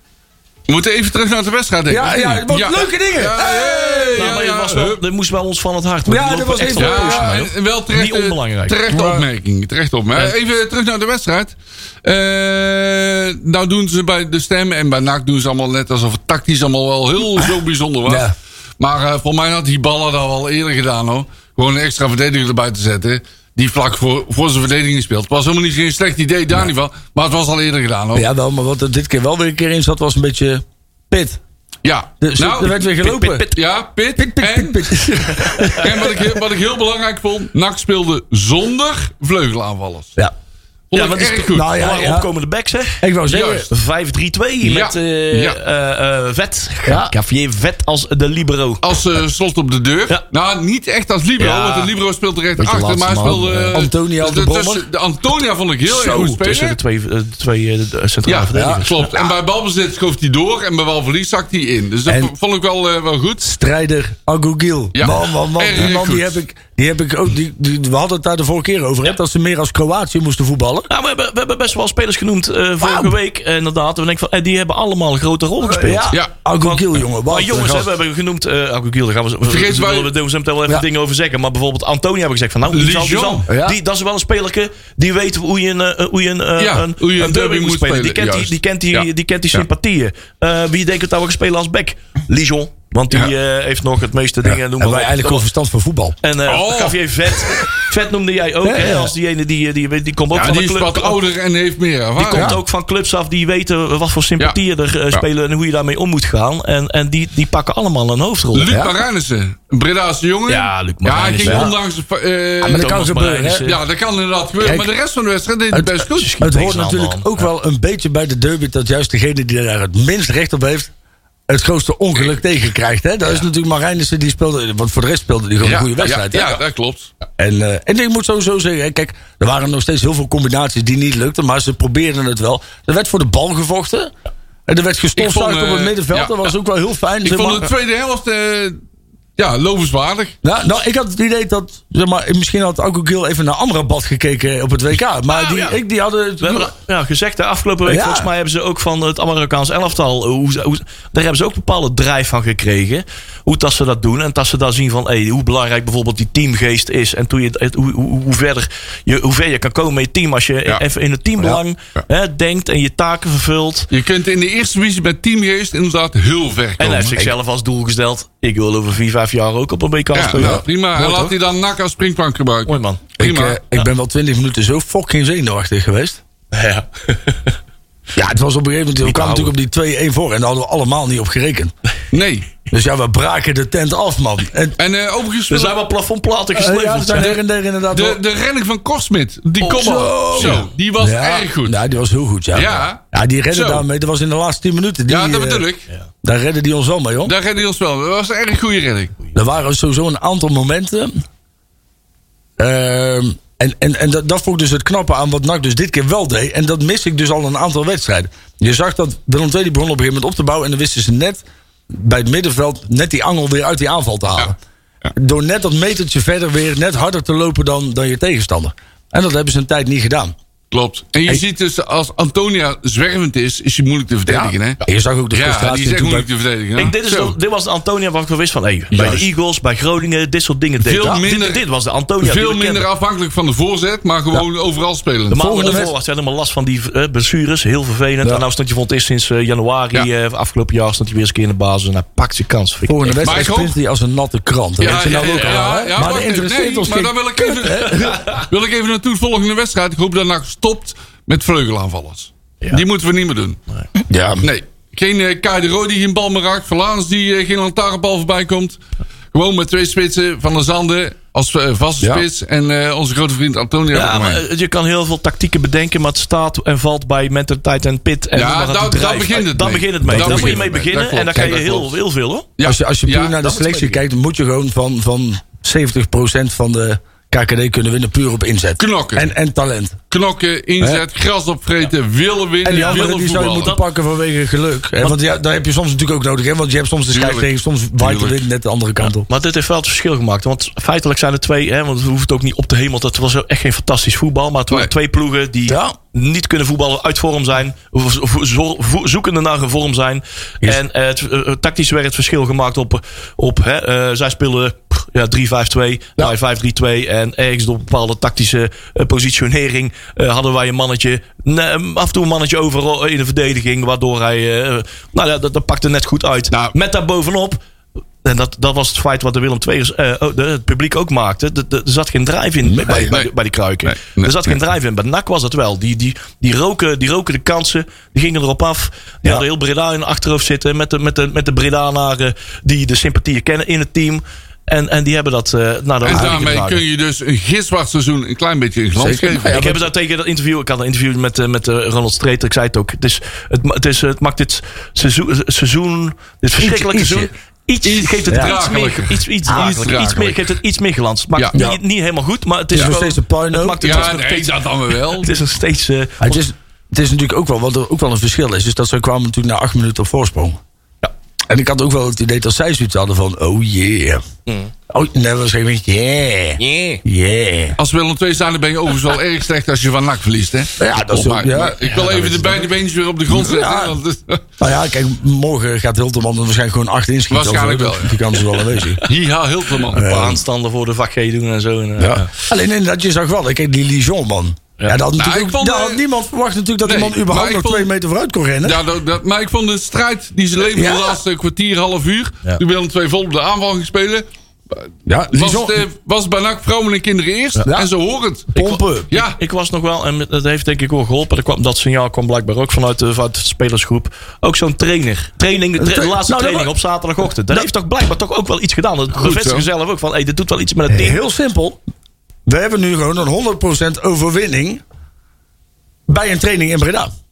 We moeten even terug naar de wedstrijd, denk ik. Ja, ja, want leuke dingen. Ja, hey, Nou, ja, maar ja. het was wel- dat moest wel ons van het hart. want Ja, die dat lopen was echt even- wel los, Ja, man. en- en wel terecht, eh, Niet onbelangrijk. Terechte opmerking. Terecht opmerking. Even terug naar de wedstrijd. Eh, nou doen ze bij de stem en bij NAC doen ze allemaal net alsof het tactisch allemaal wel heel zo bijzonder was. Ja. Maar eh voor mij had die ballen dat al eerder gedaan hoor. Gewoon een extra verdediger erbij te zetten. Die vlak voor, voor zijn verdediging speelt. Het was helemaal niet geen slecht idee daar niet van. Maar het was al eerder gedaan hoor. Ja. Ja, wel, maar wat er dit keer wel weer een keer in zat, was een beetje pit. Dus nou, er werd weer gelopen. Ja, pit. Pit, pit, en pit, pit. en wat, ik, heel- wat ik heel belangrijk vond. NAC speelde zonder vleugelaanvallers. Ja. Vond Ja, ik wat is erg het- goed. Nou ja, Lange ja. opkomende backs, hè? Ik wou zeggen, Juist. 5-3-2 Ja. met eh, Ja. eh, eh, Vet. Ja. Javier Vet als de libero. Als eh, slot op de deur. Ja. Nou, niet echt als libero, Ja. want de libero speelt er echt Beetje achter. laatste Maar hij man. speelde... eh, Antonia op de tussen- brommer. de Antonia vond ik heel erg goed spelen. tussen de twee, eh, de twee eh, de- eh, centrale ja, ja, verdedigers. klopt. En bij balbezit schoof hij door en bij balverlies zakt hij in. Dus dat En- v- vond ik wel, eh, wel goed. strijder Agugil. Ja. Man, man, man. Die Erg man, goed. die heb ik, die heb ik ook, die, die- we hadden het daar de vorige keer over, hè, dat ze meer als Kroatië moesten voetballen. Nou, we, hebben, we hebben best wel spelers genoemd eh, vorige week. eh, Inderdaad. En we denken van, eh, die hebben allemaal een grote rol gespeeld. Oh, Ja. Agugil, jongen. wat Maar een jongens, hè, gast. we hebben genoemd. eh Aguil, daar gaan we, Vergeet we, wij- willen we doen we zo meteen wel even Ja. dingen over zeggen. Maar bijvoorbeeld Antonia heb ik gezegd van nou, die, zal, die, Lijon. zal- Ja. die dat is wel een spelerke die weet hoe je een, eh, hoe je een, eh, Ja, een, hoe je een derby moet spelen, Die kent die, juist. die, kent die, Ja. die, kent die Ja. sympathieën. Eh, wie denkt dat we gaan spelen als back? Lijon. Want die eh, heeft nog het meeste dingen. Ja. noem Hebben maar wij op. eigenlijk wel verstand van voetbal. En eh Oh. Javier Vet. Vet noemde jij ook, hè? ja. Als die ene die, eh, die, die, komt ook Ja, van die de is club. wat ouder en heeft meer Die ervaring. komt Ja. ook van clubs af die weten wat voor sympathieën er eh, Ja. spelen en hoe je daarmee om moet gaan. En, en die, die pakken allemaal een hoofdrol. Luc Ja. Marijnissen, een Bredaanse jongen. Ja, Luc Ja, hij Marijnissen, ging ja. ondanks... eh, maar dat kan Thomas eh, gebeuren, hè. Marijnissen. ja, dat kan inderdaad gebeuren. Kijk, maar de rest van de wedstrijd deed hij het- best goed. Schiet Het hoort tegenaan, natuurlijk man. ook wel een beetje bij de derby dat juist degene die daar het minst recht op heeft, het grootste ongeluk tegenkrijgt. Hè? Dat is natuurlijk Marijnissen, die speelde, want voor de rest speelde die gewoon een goede wedstrijd. Ja, hè? ja, dat klopt. En, eh, en ik moet sowieso zeggen, hè, kijk, er waren nog steeds heel veel combinaties die niet lukten, maar ze probeerden het wel. Er werd voor de bal gevochten. En er werd Ik gestofzuigd vond, op het eh, middenveld. ja, dat was ja. ook wel heel fijn. Ik zeg vond maar. de tweede helft eh, ja, lovenswaardig. Nou, nou, ik had het idee dat. Zeg maar, misschien had ook Gil even naar Amrabat gekeken op het WK. Maar Nou Ah, die, ja. ik, die hadden. We hebben ja, gezegd, de afgelopen week Ja. volgens mij hebben ze ook van het Amerikaans elftal, eh, hoe, ze- hoe, ze- daar hebben ze ook bepaalde drijf van gekregen. Hoe dat ze dat doen en dat ze daar zien van hey, hoe belangrijk bijvoorbeeld die teamgeest is. En toen je, het- hoe, hoe, hoe verder je, hoe ver je kan komen met je team als je Ja. even in het teambelang hè, denkt en je taken vervult. Je kunt in de eerste divisie met teamgeest inderdaad heel ver En hij komen. heeft zichzelf als doel gesteld, ik wil over vier, vijf jaar ook op een WK Ja, spelen. nou, prima. en laat hij dan nak als springplank gebruiken. Mooi man. Ik, Prima. eh, ik ben wel 20 minuten zo fucking zenuwachtig geweest. Ja. Ja, het was op een gegeven moment. We kwamen houden. natuurlijk op die 2-1 voor. En daar hadden we allemaal niet op gerekend. nee. Dus ja, we braken de tent af, man. En, En eh, overigens, Er zijn wel plafondplaten eh, ja, we gesleuveld. zijn hè. her en der inderdaad. de, wel- de redding van Korsmit. Die Oh, kom zo. zo. zo. Die was Ja, erg goed. Nou, die was heel goed, ja. Ja. die redden Zo. daarmee. Dat was in de laatste 10 minuten. Die, ja, dat eh, bedoel ik. Daar redden die ons wel mee, hoor. Daar redde hij ons wel. Dat was een erg goede redding. Er waren sowieso een aantal momenten. Ehm, en en, en dat, dat vond ik dus het knappe aan wat NAC dus dit keer wel deed. En dat mis ik dus al een aantal wedstrijden. Je zag dat Willem II die begon op een gegeven moment op te bouwen. En dan wisten ze net bij het middenveld net die angel weer uit die aanval te halen. Door net dat metertje verder weer net harder te lopen dan, dan je tegenstander. En dat hebben ze een tijd niet gedaan. Klopt. En je Hey. ziet dus, als Antonia zwervend is, is hij moeilijk te verdedigen. hè? Je zag ook de ja die frustratie is echt toen bij- moeilijk te verdedigen. hè? Ik, dit, is Zo. de- dit was de Antonia waar ik wel wist van. Hey, bij de Juist. Eagles, bij Groningen, dit soort dingen. deed Veel hij. minder- dit, dit was de Antonia. Veel die we minder kenden. afhankelijk van de voorzet, maar gewoon overal spelen. De maanden Volgende daarvoor was wedst- helemaal last van die eh, blessures. Heel vervelend. Ja. En nou stond je voor het eerst sinds eh, januari Ja. eh, afgelopen jaar... stond hij weer eens een keer in de basis en hij pakt zijn kans. Vind ik Volgende echt- wedstrijd Maar ik sprint hij als een natte krant. Dat weet je nou ook al, ja, hè? ja, maar wacht dat even. interesseert Nee, ons Maar geen daar wil ik even, wil ik even naartoe. Volgende wedstrijd. Ik hoop dat NAC stopt met vleugelaanvallers. Die moeten we niet meer doen. Ja, Nee. Geen eh Kai de Roo die geen bal meer raakt. Verlaans die eh, geen lantaarnbal voorbij komt. Gewoon met twee spitsen. Van der Zanden als eh, vaste Ja. spits. En eh, onze grote vriend Antonio. Ja, maar eh, je kan heel veel tactieken bedenken, maar het staat en valt bij mentaliteit en pit. En Ja, noem maar daar- dat die daar drijf. begint het Daar mee. begint het mee. Daar Daar moet je mee begint het beginnen. mee. Dat klopt. En daar kan Ja, je dat heel, klopt. heel veel hoor. Ja, als je, als je puur ja, naar de dat is selectie mijn kijkt, moet je gewoon van, van 70% van de KKD kunnen winnen puur op inzet. Knokken. En, en talent. knokken, inzet, gras opvreten, willen winnen, En die willen anderen die zou je voetballen. moeten pakken vanwege geluk. Hè? Want ja, daar heb je soms natuurlijk ook nodig. Hè? Want je hebt soms de Tuurlijk. scheidsrechter, soms waait de Tuurlijk. wind net de andere kant op. Maar dit heeft wel het verschil gemaakt. Want feitelijk zijn er twee. Hè, want we hoeven het ook niet op te hemelen. Dat was echt geen fantastisch voetbal. Maar het waren Nee. twee ploegen die Ja. niet kunnen voetballen. Uit vorm zijn. of zo- zo- vo- Zoekende naar een vorm zijn. En eh, het, eh, tactisch werd het verschil gemaakt op. op hè, eh, zij speelden pff, ja, 3-5-2. wij 5-3-2. En ergens door bepaalde tactische eh, positionering. eh, hadden wij een mannetje. nee, af en toe een mannetje over eh, in de verdediging. Waardoor hij. eh, nou ja, dat, dat pakte net goed uit. Nou. Met daarbovenop. En dat, dat was het feit wat de Willem II is, eh, oh, de- het publiek ook maakte. De- de- er zat geen drijf in bij, bij, bij nee. die- bij die kruiken. Nee, nee, er zat geen drijf in. Bij NAC was dat wel. Die, die, die, roken, die roken de kansen. Die gingen erop af. Die hadden heel Breda in hun achterhoofd zitten. Met de, met de, met de Bredanaren die de sympathieën kennen in het team. En, en die hebben dat eh naar de En overwinning daarmee gedragen. kun je dus een gitzwart seizoen een klein beetje in glans Zeker. geven. Ja, ik heb het daar tegen dat interview. Ik had een interview met, eh, met eh, Ronald Streeter. Ik zei het ook. Het, is, het, ma- het, is, eh, het maakt dit seizoen, seizoen dit verschrikkelijke ietsje. seizoen. Iets, geeft het ja. iets meer, Draaglijker. iets, iets, Ah, draaglijker. iets meer, draaglijker. geeft het iets meer glans. Het maakt Ja. niet- Ja. Niet, helemaal goed, maar het is, Het is nog gewoon- steeds een puinhoop. Het maakt het Ja, nog nee, steeds. dat dan weer wel. Het is nog steeds. eh, Maar Het is, het is natuurlijk ook wel wat er ook wel een verschil is. Is dat zij kwamen natuurlijk na acht minuten op voorsprong. En ik had ook wel het idee dat zij zoiets hadden van... Oh yeah. Oh, nee, dat was geen beetje... Yeah. Yeah. Yeah. Als Willem II staan, dan ben je overigens wel erg slecht als je van NAC verliest. Hè? Ja, dat is Maar- ook- ja. maar ik wil Ja, dat even is de het beide beentjes weer op de grond zetten. Ja. want het- Nou ja, kijk, morgen gaat Hilterman er waarschijnlijk gewoon acht inschieten. Waarschijnlijk Of zo. wel, ja. Die kans is wel aanwezig. Hier haal heel veel man. een paar aanstanden voor de vak G doen en zo. En, eh, ja. Ehm. Ja. Alleen inderdaad, je zag wel, kijk, die Lijon man. Ja. dat had, natuurlijk ik ook- vond, daar eh, had niemand verwacht natuurlijk dat nee, iemand maar überhaupt ik nog vond- twee meter vooruit kon rennen. Ja, dat, dat- maar ik vond de strijd die ze leverden Ja. de laatste kwartier, half uur. Ja. Toen Willem II vol op de aanval ging spelen. Ja, Was, Lijon- het, eh, was bij NAC vrouwen en kinderen eerst. Ja. En ze horen het. Pompen. Ja, Ah, Ik was nog wel, en dat heeft denk ik wel geholpen. Er kwam, dat signaal kwam blijkbaar ook vanuit de, vanuit de spelersgroep. Ook zo'n trainer. Training, tra- de tra- laatste Nou, dat training wa- Nou- op zaterdagochtend. Dat heeft toch blijkbaar toch ook wel iets gedaan. Dat bevestigen zo. zelf ook van, hey, dit doet wel iets met het team. Heel simpel. We hebben nu gewoon een 100% overwinning bij een training in Breda.